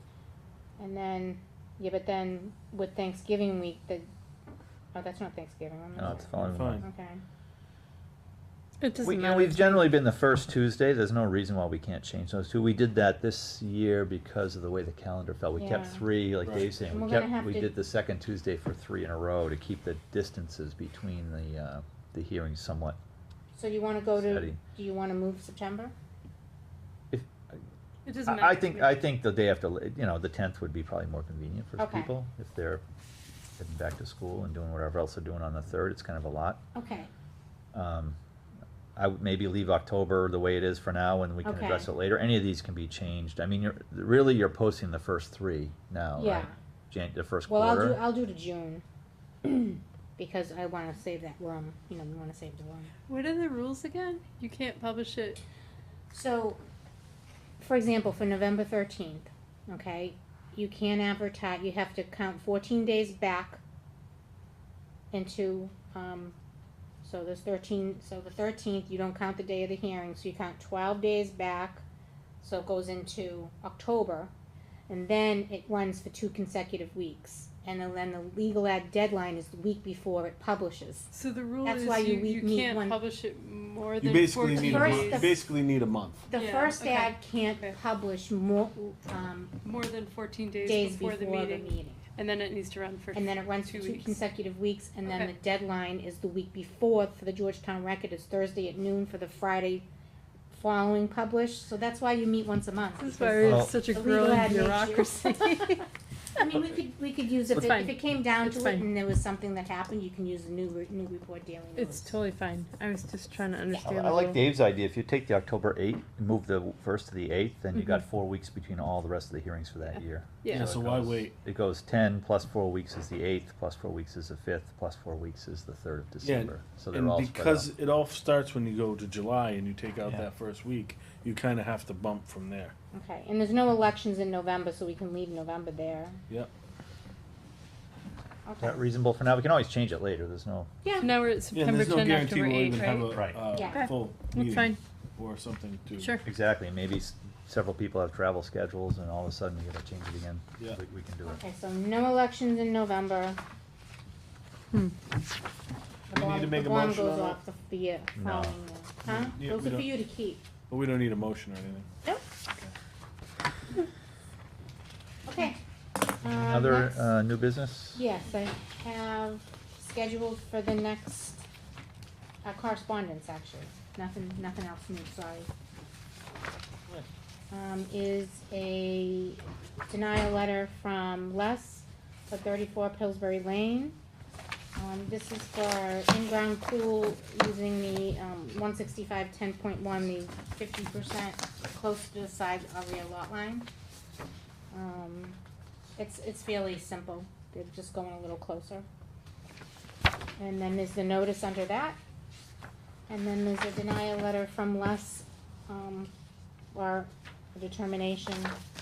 And then, yeah, but then with Thanksgiving week, the, oh, that's not Thanksgiving, I'm No, not, Oh, it's following. Fine. okay. It doesn't We, you know, matter we've to generally me. been the first Tuesday. There's no reason why we can't change those two. We did that this year because of the way the calendar fell. We kept Yeah. three, like Right. Dave's saying. And We we're gonna kept, have we to- did the second Tuesday for three in a row to keep the distances between the, uh, the hearings somewhat. So you wanna go to, Steady. do you wanna move September? If, It doesn't matter. I, I to think, me. I think the day after, you know, the tenth would be probably more convenient for Okay. people if they're heading back to school and doing whatever else they're doing on the third. It's kind of a lot. Okay, Um, I would maybe leave October the way it is for now, and we can address Okay. it later. Any of these can be changed. I mean, you're, really, you're posting the first three now, yeah, right? Jan, the first well, I'll do, quarter. I'll do to June, because I wanna save that room, you know, we wanna save the room. What are the rules again? You can't publish it. So, for example, for November thirteenth, okay, you can't advertise, you have to count fourteen days back into, um, so there's thirteen, so the thirteenth, you don't count the day of the hearing, so you count twelve days back, so it goes into October, and then it runs for two consecutive weeks, and then- then the legal ad deadline is the week before it publishes. So the rule That's is why you, you- we you need can't one- publish it more You than basically 14 need a First month. the- You days. basically need a month. The Yeah, first okay. ad can't Okay. publish more, um, more than 14 days, days before, the meeting, meeting. and then it needs to run for And then it runs for two two weeks. consecutive weeks, and then Okay. the deadline is the week before for the Georgetown Record, it's Thursday at noon for the Friday following published, so that's why you meet once a month. This is why because we Well- have such a the legal growing ad makes you- bureaucracy. I mean, we could, we could use, if It's it, fine. if it came down It's to it fine. and there was something that happened, you can use the new, re- new report daily news. it's totally fine. I was just trying to I understand. I the like rule. Dave's idea. If you take the October eighth, move the first to the eighth, then you got Mm-hmm. four weeks between all the rest of the hearings for that year. Yeah. So it why goes- wait? It goes ten, plus four weeks is the eighth, plus four weeks is the fifth, plus four weeks is the third of December. So they're And all spread out. because it all starts when you go to July and you take out Yeah. that first week, you kind of have to bump from there. Okay, and there's no elections in November, so we can leave November there. Yep. Is Okay, that reasonable for now? We can always change it later. There's no. yeah, Now we're at Yeah, and September there's no 10, guarantee October we'll 8, even right? have a Right. uh, Yeah. Okay. full That's meeting fine. or something to. Sure. Exactly, maybe s- several people have travel schedules and all of a sudden you gotta change it again. Yeah. We, we can do it. okay, so no elections in November. The Hmm. We need to bond- make the a bond motion goes on off the, the year No. following year. Yeah, Huh? Those we are for don't- you to keep. But we don't need a motion or anything. Nope. Okay. Um, Another, next- uh, new business? Yes, I have scheduled for the next, uh, correspondence, actually. Nothing, nothing else new, sorry. Um, is a denial letter from Les for thirty-four Pillsbury Lane. Um, this is for in-ground pool using the, um, one sixty-five, ten point one, the fifty percent close to the side of your lot line. Um, it's, it's fairly simple, they're just going a little closer. And then there's the notice under that. And then there's a denial letter from Les, um, or a determination